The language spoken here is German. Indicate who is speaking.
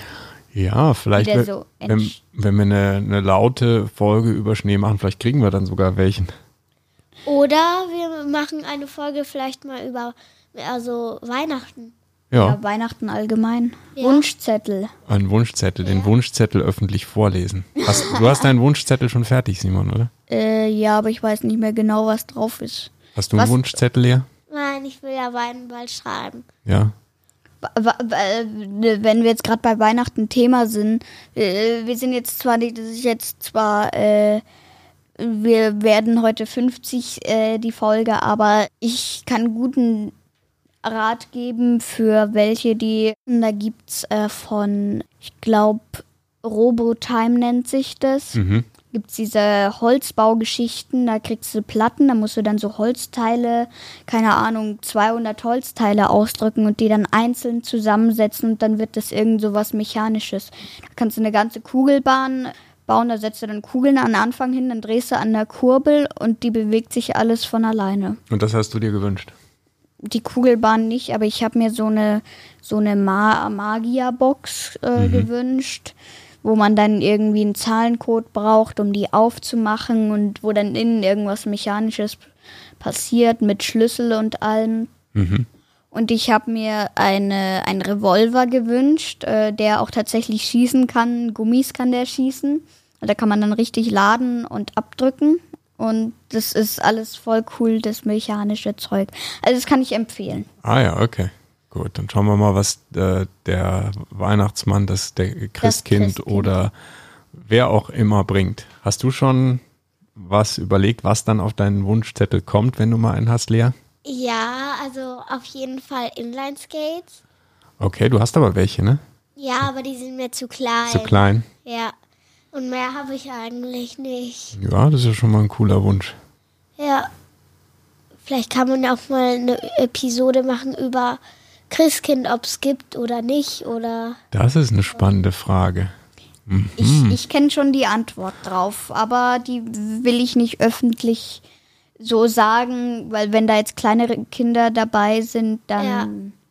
Speaker 1: Ja, vielleicht,
Speaker 2: Wieder
Speaker 1: wenn,
Speaker 2: so
Speaker 1: wenn,
Speaker 2: entsch-
Speaker 1: wenn wir eine, eine laute Folge über Schnee machen, vielleicht kriegen wir dann sogar welchen.
Speaker 3: Oder wir machen eine Folge vielleicht mal über also Weihnachten.
Speaker 1: Ja,
Speaker 2: Ja, Weihnachten allgemein. Wunschzettel.
Speaker 1: einen Wunschzettel, den Wunschzettel öffentlich vorlesen. Hast, du hast deinen Wunschzettel schon fertig, Simon, oder?
Speaker 2: Äh, ja, aber ich weiß nicht mehr genau, was drauf ist.
Speaker 1: Hast du einen
Speaker 2: Was-
Speaker 1: Wunschzettel leer?
Speaker 3: Nein, ich will ja Weihnachten bald schreiben.
Speaker 1: Ja.
Speaker 2: Wa- wa- wa- äh, Wenn wir jetzt gerade bei Weihnachten Thema sind, äh, wir sind jetzt zwar nicht, das ist jetzt zwar, äh, wir werden heute 50 äh, die Folge, aber ich kann guten Rat geben für welche, die, da gibt's äh, von, ich glaube, Robotime nennt sich das.
Speaker 1: Mhm.
Speaker 2: Gibt's diese Holzbaugeschichten, da kriegst du Platten, da musst du dann so Holzteile, keine Ahnung, 200 Holzteile ausdrücken und die dann einzeln zusammensetzen und dann wird das irgend so was Mechanisches. Da kannst du eine ganze Kugelbahn bauen, da setzt du dann Kugeln an den Anfang hin, dann drehst du an der Kurbel und die bewegt sich alles von alleine.
Speaker 1: Und das hast du dir gewünscht.
Speaker 2: Die Kugelbahn nicht, aber ich habe mir so eine, so eine Ma Magia-Box äh, gewünscht, wo man dann irgendwie einen Zahlencode braucht, um die aufzumachen und wo dann innen irgendwas Mechanisches passiert mit Schlüssel und allem. Und ich habe mir eine, einen Revolver gewünscht, äh, der auch tatsächlich schießen kann. Gummis kann der schießen. Da kann man dann richtig laden und abdrücken. Und das ist alles voll cool, das mechanische Zeug. Also das kann ich empfehlen.
Speaker 1: Ah ja, okay. Gut, dann schauen wir mal, was äh, der Weihnachtsmann, das der Christkind,
Speaker 2: Christkind.
Speaker 1: oder wer auch immer bringt. Hast du schon was überlegt, was dann auf deinen Wunschzettel kommt, wenn du mal einen hast, Lea?
Speaker 3: Ja, also auf jeden Fall Inline Skates.
Speaker 1: Okay, du hast aber welche, ne?
Speaker 3: Ja, aber die sind mir zu klein.
Speaker 1: Zu klein.
Speaker 3: Ja. Und mehr habe ich eigentlich nicht.
Speaker 1: Ja, das ist ja schon mal ein cooler Wunsch.
Speaker 3: Ja. Vielleicht kann man auch mal eine Episode machen über Christkind, ob es gibt oder nicht. Oder
Speaker 1: Das ist eine spannende Frage.
Speaker 2: Ich,
Speaker 1: Hm.
Speaker 2: ich kenne schon die Antwort drauf, aber die will ich nicht öffentlich so sagen, weil wenn da jetzt kleinere Kinder dabei sind, dann